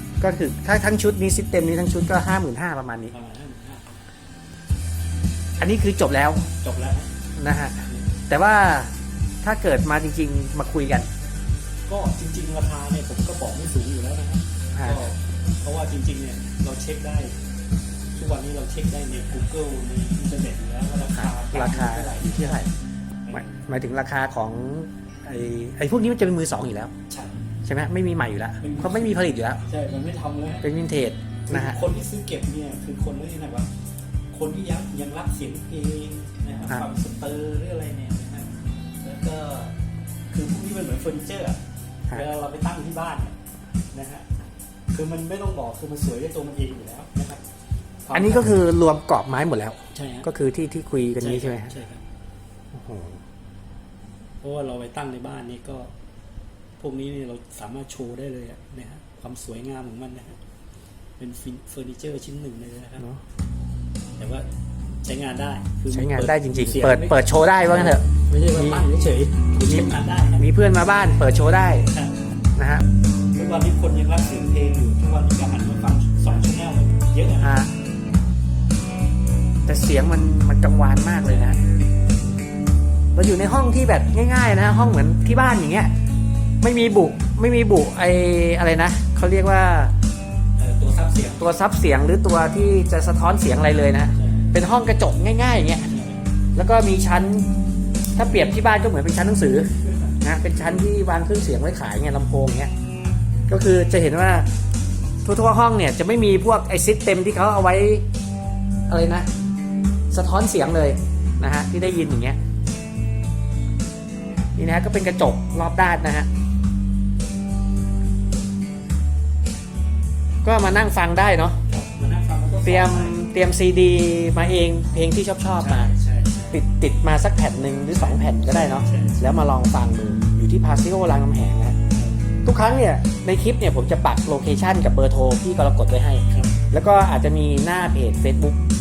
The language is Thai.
ก็คือถ้าทั้งชุดนี้ซิสเต็มนี้ทั้งชุดก็ห้าหมื่นห้าประมาณนี้ ประมาณห้าหมื่นห้าอันนี้คือจบแล้วจบแล้วฮะนะฮะแต่ว่าถ้าเกิดมาจริง ๆ มาคุยกันก็จริง ๆ ราคาเนี่ยผมก็บอกไม่สูงอยู่แล้วนะฮะอ่าก็เพราะว่าจริง ๆ เนี่ยเราเช็คได้ ทุกวันนี้เราเช็คได้ใน Google ในอินเทอร์เน็ตอยู่แล้วว่าราคาราคาเท่าไหร่อยู่ที่เท่าไหร่หมายหมายถึงราคาของไอ้ไอ้พวกนี้มันจะเป็นมือสองอยู่แล้ว ใช่ใช่ไหมไม่มีใหม่อยู่แล้วไม่มี เขาะไม่มีผลิตอยู่แล้ว ใช่ มันไม่ทำแล้วเป็นวินเทจนะฮะ คนที่ซื้อเก็บเนี่ยคือคนที่นะว่าคนที่ยังยังรักเสียงเพลงนะครับครับ ฟังสเตอร์หรืออะไรเนี่ยนะฮะแล้วก็คือพวกนี้มันเหมือนเฟอร์นิเจอร์อะฮะเวลาเราไปตั้งที่บ้านเนี่ยนะฮะคือมันไม่ต้องบอกคือมันสวยด้วยตัวมันเองอยู่แล้วนะครับความอันนี้ก็คือรวมกรอบไม้หมดแล้ว ใช่ฮะก็คือที่ที่คุยกันนี้ใช่ไหมฮะใช่ครับโอ้โหเพราะว่าเราไปตั้งในบ้านนี่ก็ พวกนี้เนี่ยเราสามารถโชว์ได้เลยอะนะฮะความสวยงามของมันนะฮะเป็นเฟอร์นิเจอร์ชิ้นหนึ่งเลยนะครับเนอะแต่ว่าใช้งานได้คือใช้งานได้จริงสียๆเปิดไม่เปิดโชว์ได้ว่างั้นเถอะไม่ใช่ว่าตั้งเฉยๆใช้งานได้ครับมีเพื่อนมาบ้านเปิดโชว์ได้ครับนะฮะทุกวันนี้คนยังรักเสียงเพลงอยู่ทุกวันนี้ก็หันมาฟังสองชแนลเยอะอะฮะแต่เสียงมันมันกังวานมากเลยนะเราอยู่ในห้องที่แบบง่าย ๆ นะ ห้องเหมือนที่บ้านอย่างเงี้ย ไม่มีบุไม่มีบุไออะไรนะเขาเรียกว่าเอ่อตัวซับเสียงตัวซับเสียงหรือตัวที่จะสะท้อนเสียงอะไรเลยนะใช่เป็นห้องกระจกง่ายๆอย่างเงี้ยแล้วก็มีชั้นถ้าเปรียบที่บ้านก็เหมือนเป็นชั้นหนังสือนะเป็นชั้นที่วางเครื่องเสียงไว้ขายไงลำโพงเงี้ยก็คือจะเห็นว่าทั่วๆห้องเนี่ยจะไม่มีพวกไอซิสเต็มที่เขาเอาไว้อะไรนะ สะท้อนเสียงเลยนะฮะที่ได้ยินอย่างเงี้ยนี่นะฮะก็เป็นกระจกรอบด้านนะฮะ ก็มานั่งฟังได้เนาะมานั่งฟังแล้วก็เตรียมเตรียมซีดีมาเองเพลงที่ชอบชอบๆใช่มา ใช่ใช่ ติดติดมาสักแผ่นหนึ่งหรือสองแผ่นก็ได้เนาะใช่ แล้วมาลองฟังดูอยู่ที่พาซิโอรามคำแหงนะฮะทุกครั้งเนี่ยในคลิปเนี่ยผมจะปักโลเคชันกับเบอร์โทรพี่กรกฎไว้ให้ ครับแล้วก็อาจจะมีหน้าเพจ Facebook